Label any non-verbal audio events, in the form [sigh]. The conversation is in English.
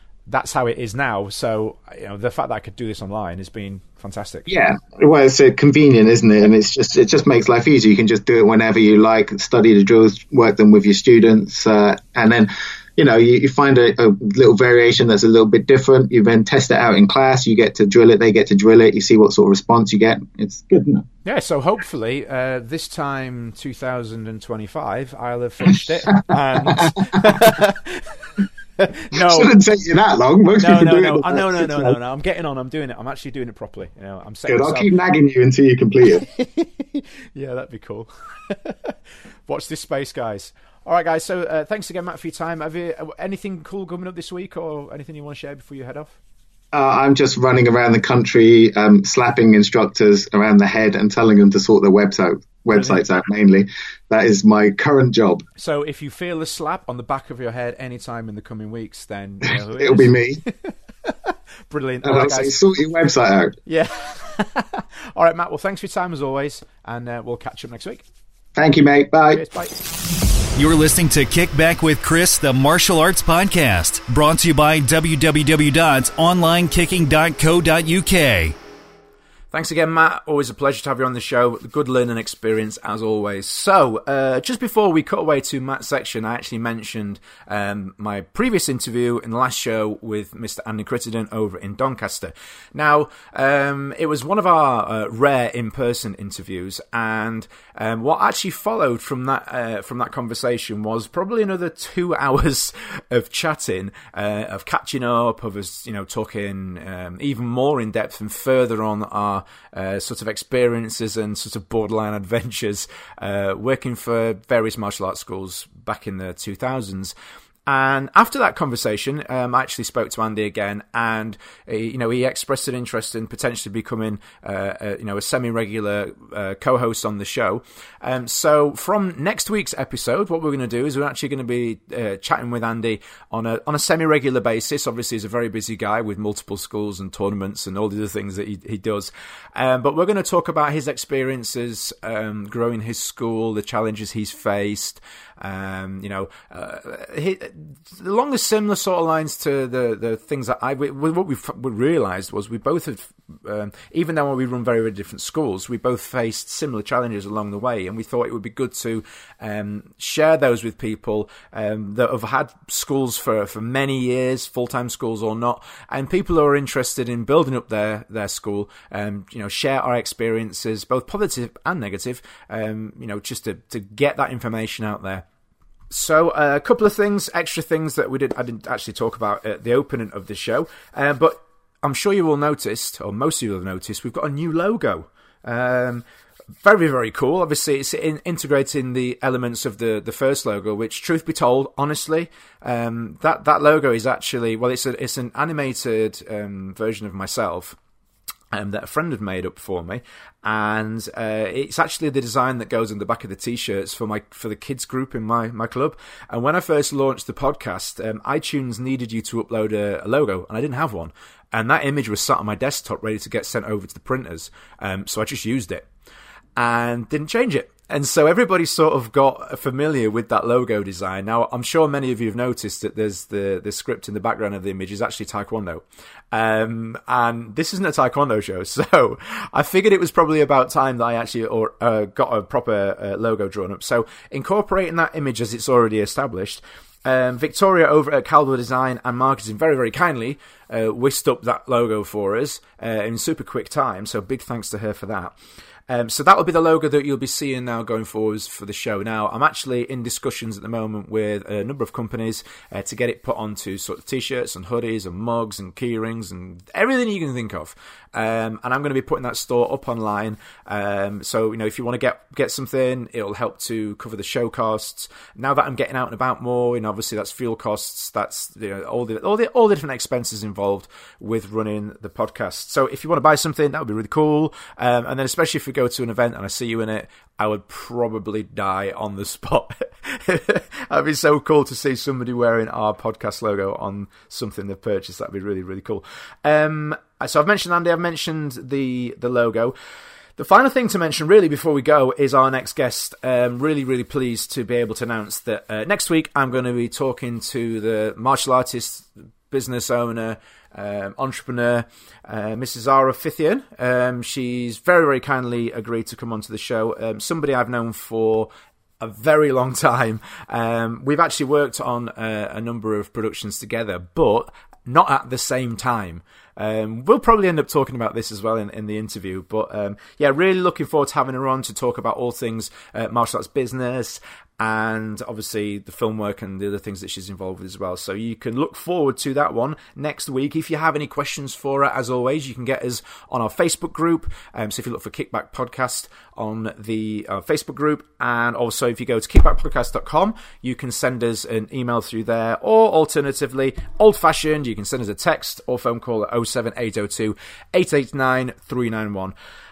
that's how it is now. So you know, the fact that I could do this online has been fantastic. Yeah, well, it's uh, convenient, isn't it? And it's just it just makes life easier. You can just do it whenever you like, study the drills, work them with your students, uh, and then. You know, you, you find a, a, little variation that's a little bit different. You then test it out in class. You get to drill it. They get to drill it. You see what sort of response you get. It's good, it? Yeah. So hopefully, uh, this time, 2025, I'll have finished it. [laughs] and [laughs] [laughs] no, shouldn't take you that long. Most no, no, no, no, no, no, no, no. I'm getting on. I'm doing it. I'm actually doing it properly. You know, I'm Good. I'll keep nagging you until you complete it. [laughs] yeah, that'd be cool. [laughs] Watch this space, guys. All right, guys. So uh, thanks again, Matt, for your time. Have you uh, anything cool coming up this week, or anything you want to share before you head off? Uh, I'm just running around the country, um, slapping instructors around the head and telling them to sort their website websites out mainly. That is my current job. So if you feel a slap on the back of your head anytime in the coming weeks, then you know it will be me. [laughs] Brilliant. All right, guys. Sort your website out. Yeah. [laughs] All right, Matt. Well, thanks for your time as always, and uh, we'll catch up next week. Thank you, mate. Bye. Cheers, bye. You're listening to Kickback with Chris, the martial arts podcast, brought to you by www.onlinekicking.co.uk. Thanks again, Matt. Always a pleasure to have you on the show. Good learning experience as always. So, uh, just before we cut away to Matt's section, I actually mentioned um, my previous interview in the last show with Mr. Andy Crittenden over in Doncaster. Now, um, it was one of our uh, rare in-person interviews, and um, what actually followed from that uh, from that conversation was probably another two [laughs] hours of chatting, uh, of catching up, of us, you know, talking um, even more in depth and further on our uh, sort of experiences and sort of borderline adventures uh, working for various martial arts schools back in the 2000s. And after that conversation, um, I actually spoke to Andy again, and uh, you know he expressed an interest in potentially becoming, uh, a, you know, a semi-regular uh, co-host on the show. Um, so from next week's episode, what we're going to do is we're actually going to be uh, chatting with Andy on a on a semi-regular basis. Obviously, he's a very busy guy with multiple schools and tournaments and all the other things that he, he does. Um, but we're going to talk about his experiences um, growing his school, the challenges he's faced. Um, you know, uh, he, along the similar sort of lines to the the things that I we, what we realised was we both had, um, even though we run very very different schools, we both faced similar challenges along the way, and we thought it would be good to um, share those with people um, that have had schools for for many years, full time schools or not, and people who are interested in building up their their school. Um, you know, share our experiences, both positive and negative. Um, you know, just to to get that information out there. So uh, a couple of things, extra things that we did I didn't actually talk about at the opening of the show, uh, but I'm sure you all noticed, or most of you will have noticed, we've got a new logo. Um, very very cool. Obviously, it's in, integrating the elements of the the first logo. Which, truth be told, honestly, um, that that logo is actually well, it's a it's an animated um, version of myself um, that a friend had made up for me, and uh, it's actually the design that goes on the back of the t-shirts for my for the kids group in my my club. And when I first launched the podcast, um, iTunes needed you to upload a, a, logo, and I didn't have one. And that image was sat on my desktop, ready to get sent over to the printers. Um, so I just used it and didn't change it. And so everybody sort of got familiar with that logo design. Now, I'm sure many of you have noticed that there's the, the script in the background of the image is actually Taekwondo. Um, and this isn't a Taekwondo show. [laughs] So I figured it was probably about time that I actually or, uh, got a proper uh, logo drawn up. So incorporating that image as it's already established, um, Victoria over at Caliber Design and Marketing very, very kindly uh, whisked up that logo for us uh, in super quick time. So big thanks to her for that. Um, so that will be the logo that you'll be seeing now going forwards for the show. Now, I'm actually in discussions at the moment with a number of companies uh, to get it put onto sort of t-shirts and hoodies and mugs and keyrings and everything you can think of. Um, and I'm going to be putting that store up online. Um, so you know, if you want to get get something, it'll help to cover the show costs. Now that I'm getting out and about more, and obviously that's fuel costs. That's you know all the all the all the different expenses involved with running the podcast. So if you want to buy something, that would be really cool. Um, and then especially if we go to an event and I see you in it, I would probably die on the spot. [laughs] That'd be so cool to see somebody wearing our podcast logo on something they've purchased. That'd be really, really cool. Um, so I've mentioned Andy, I've mentioned the the logo. The final thing to mention, really, before we go, is our next guest. Um, really, really pleased to be able to announce that uh, next week I'm going to be talking to the martial artist, business owner, um, entrepreneur, uh, Mrs. Zara Phythian. Um, she's very, very kindly agreed to come onto the show. Um, somebody I've known for a very long [laughs] time. Um, we've actually worked on a, a, number of productions together, but not at the same time. Um, we'll probably end up talking about this as well in, in the interview, but um, yeah, really looking forward to having her on to talk about all things uh, martial arts business and obviously the film work and the other things that she's involved with as well. So you can look forward to that one next week. If you have any questions for her, as always, you can get us on our Facebook group. Um, so if you look for Kickback Podcast on the uh, Facebook group, and also if you go to kickbackpodcast.com, you can send us an email through there, or alternatively, old fashioned, you can send us a text or phone call at 07802 889 391.